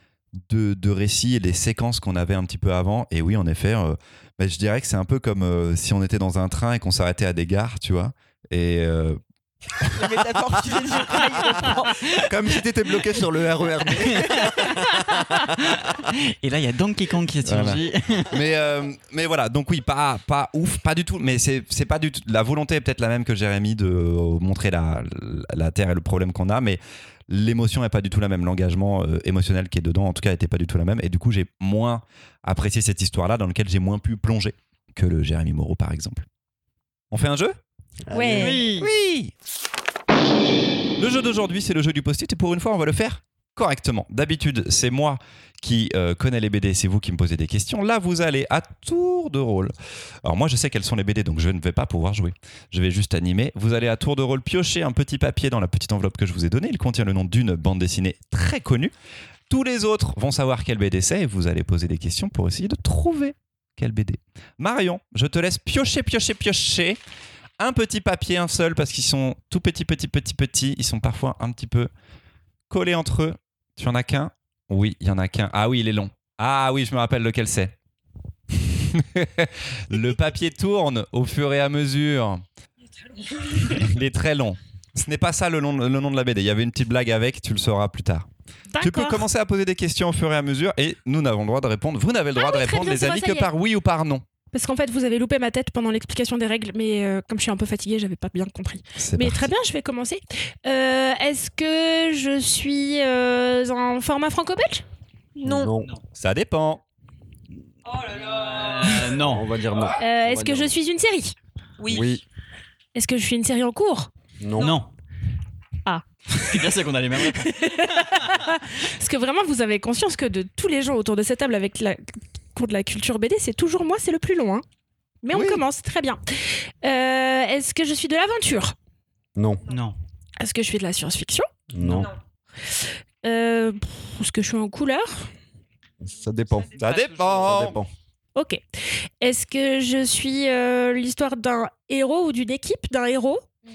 de, de récits et des séquences qu'on avait un petit peu avant. Et oui, en effet, euh, bah, je dirais que c'est un peu comme euh, si on était dans un train et qu'on s'arrêtait à des gares, tu vois. Et euh, La métaphore qui vient du rail, je prends. Comme si t'étais bloqué sur le E RERB. Et là, il y a Donkey Kong qui est Voilà. surgi. mais euh, mais voilà, donc oui, pas pas ouf, pas du tout. Mais c'est c'est pas du tout. La volonté est peut-être la même que Jérémy de euh, montrer la la terre et le problème qu'on a, mais l'émotion est pas du tout la même. L'engagement euh, émotionnel qui est dedans, en tout cas, était pas du tout la même. Et du coup, j'ai moins apprécié cette histoire-là, dans laquelle j'ai moins pu plonger que le Jérémy Moreau, par exemple. On fait un jeu Ouais. Oui. Oui Le jeu d'aujourd'hui, c'est le jeu du post-it, et pour une fois, on va le faire correctement. D'habitude, c'est moi qui euh, connais les BD, c'est vous qui me posez des questions. Là, vous allez à tour de rôle. Alors moi, je sais quelles sont les BD, donc je ne vais pas pouvoir jouer. Je vais juste animer. Vous allez à tour de rôle piocher un petit papier dans la petite enveloppe que je vous ai donnée. Il contient le nom d'une bande dessinée très connue. Tous les autres vont savoir quelle BD c'est et vous allez poser des questions pour essayer de trouver quelle BD. Marion, je te laisse piocher, piocher, piocher un petit papier, un seul, parce qu'ils sont tout petits, petits, petits, petits. Ils sont parfois un petit peu collés entre eux. Tu en as qu'un Oui, il y en a qu'un. Ah oui, il est long. Ah oui, je me rappelle lequel c'est. le papier tourne au fur et à mesure. Il est très long. Ce n'est pas ça le nom, le nom de la BD. Il y avait une petite blague avec, tu le sauras plus tard. Tu peux D'accord. commencer à poser des questions au fur et à mesure et nous n'avons le droit de répondre. Vous n'avez le droit de Ah oui, très répondre, bien, les c'est amis, vrai, que ça y est. par oui ou par non. Parce qu'en fait, vous avez loupé ma tête pendant l'explication des règles, mais euh, comme je suis un peu fatiguée, j'avais pas bien compris. C'est Mais parti. très bien, je vais commencer. Euh, Est-ce que je suis euh, en format franco-belge Non. Ça dépend. Euh, non. On va dire non. Euh, Est-ce que je suis une série Oui. Est-ce que je suis une série en cours Non. Non. Ah. Ce qui est bien, c'est qu'on a les mêmes réponses. Parce que vraiment, vous avez conscience que de tous les gens autour de cette table avec la cours de la culture BD, c'est toujours moi, c'est le plus long. hein. Mais on Oui. commence, très bien. Euh, Est-ce que je suis de l'aventure Non. Non. Est-ce que je fais de la science-fiction Non. Euh, pff, Est-ce que je suis en couleur Ça dépend. Ça dépend. Ça dépend. Ok. Est-ce que je suis euh, l'histoire d'un héros ou d'une équipe D'un héros